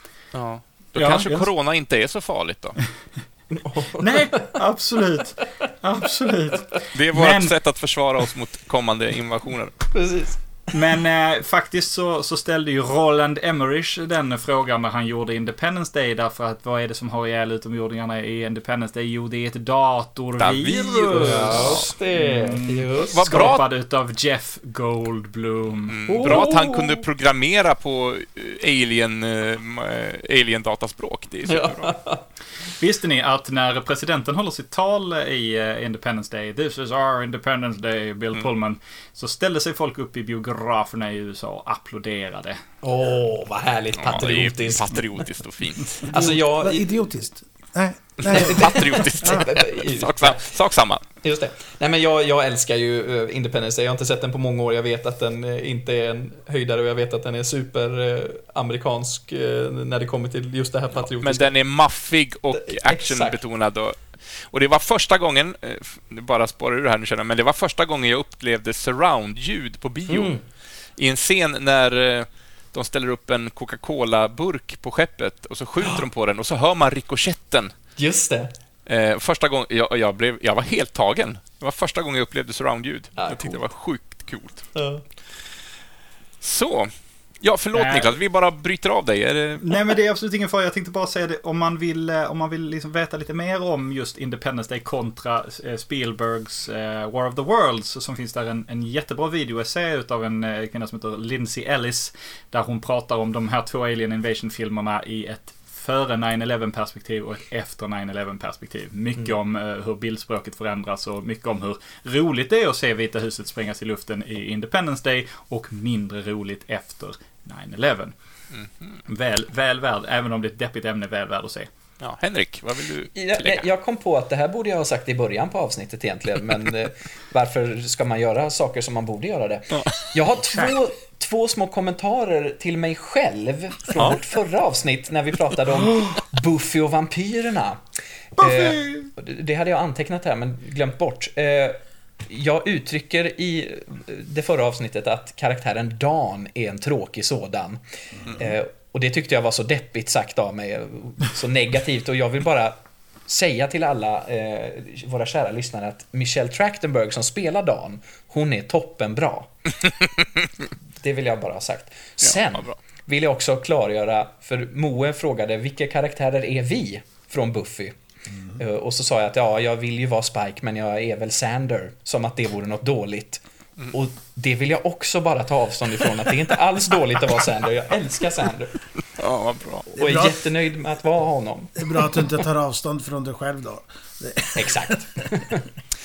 Ja. Då ja, kanske jag... corona inte är så farligt då? Nej, absolut. Absolut. Det är vårt men... sätt att försvara oss mot kommande invasioner. Precis. Men eh, faktiskt så, så, ställde ju Roland Emmerich den frågan när han gjorde Independence Day. Därför att vad är det som har ihjäl utomjordingarna i Independence Day? Jo, det är ett datorvirus. Just det. Mm. Just. Vad Skapad utav Jeff Goldblum. Mm. Oh. Bra att han kunde programmera på eh, alien, uh, alien dataspråk. Det är superbra. Ja. Visste ni att när presidenten håller sitt tal i uh, Independence Day, This is our Independence Day, Bill mm. Pullman, så ställde sig folk upp i biograferna i USA och applåderade. Åh, oh, vad härligt patriotiskt. Ja, patriotiskt och fint. alltså jag... Idiotiskt. Nej. Nej. Patriotiskt. sak, sak samma. Just det. Nej, men jag, jag älskar ju uh, Independence Day. Jag har inte sett den på många år. Jag vet att den uh, inte är en höjdare och jag vet att den är superamerikansk uh, när det kommer till just det här patriotiska. Men den är maffig och actionbetonad. Och, och det var första gången, bara spårar ur här nu känner men det var första gången jag upplevde surround-ljud på bio. Mm. I en scen när de ställer upp en Coca-Cola-burk på skeppet och så skjuter de på den och så hör man rikoschetten. Just det. Eh, första gången, jag, jag, blev, jag var helt tagen. Det var första gången jag upplevde surround-ljud. Ja, jag tyckte cool. det var sjukt coolt. Ja. Så. Ja, förlåt äh, Niklas, vi bara bryter av dig. Det... Nej, men det är absolut ingen fara. Jag tänkte bara säga det, om man vill, eh, om man vill liksom veta lite mer om just Independence Day kontra eh, Spielbergs eh, War of the Worlds, så finns där en, en jättebra videoessä utav en kvinna som heter Lindsay Ellis, där hon pratar om de här två Alien Invasion-filmerna i ett före 9-11 perspektiv och ett efter 9-11 perspektiv. Mycket mm. om uh, hur bildspråket förändras och mycket om hur roligt det är att se Vita huset sprängas i luften i Independence Day och mindre roligt efter 9-11. Mm. Väl, väl värd, även om det är ett deppigt ämne, väl värd att se. Ja, Henrik, vad vill du tillägga? Jag, jag kom på att det här borde jag ha sagt i början på avsnittet egentligen, men eh, varför ska man göra saker som man borde göra det? Ja. Jag har två, två små kommentarer till mig själv från ja. vårt förra avsnitt när vi pratade om Buffy och vampyrerna. Buffy! Eh, det hade jag antecknat här, men glömt bort. Eh, jag uttrycker i det förra avsnittet att karaktären Dan är en tråkig sådan. Mm. Eh, och det tyckte jag var så deppigt sagt av mig, så negativt. Och jag vill bara säga till alla eh, våra kära lyssnare att Michelle Trachtenberg som spelar Dan, hon är toppenbra. det vill jag bara ha sagt. Sen ja, vill jag också klargöra, för Moe frågade vilka karaktärer är vi från Buffy? Mm. Och så sa jag att ja, jag vill ju vara Spike, men jag är väl Sander. Som att det vore något dåligt. Mm. Och det vill jag också bara ta avstånd ifrån, att det är inte alls dåligt att vara Sander. Jag älskar Sander. Ja, vad bra. Och är, är jättenöjd med att vara honom. Det är bra att du inte tar avstånd från dig själv då. Exakt.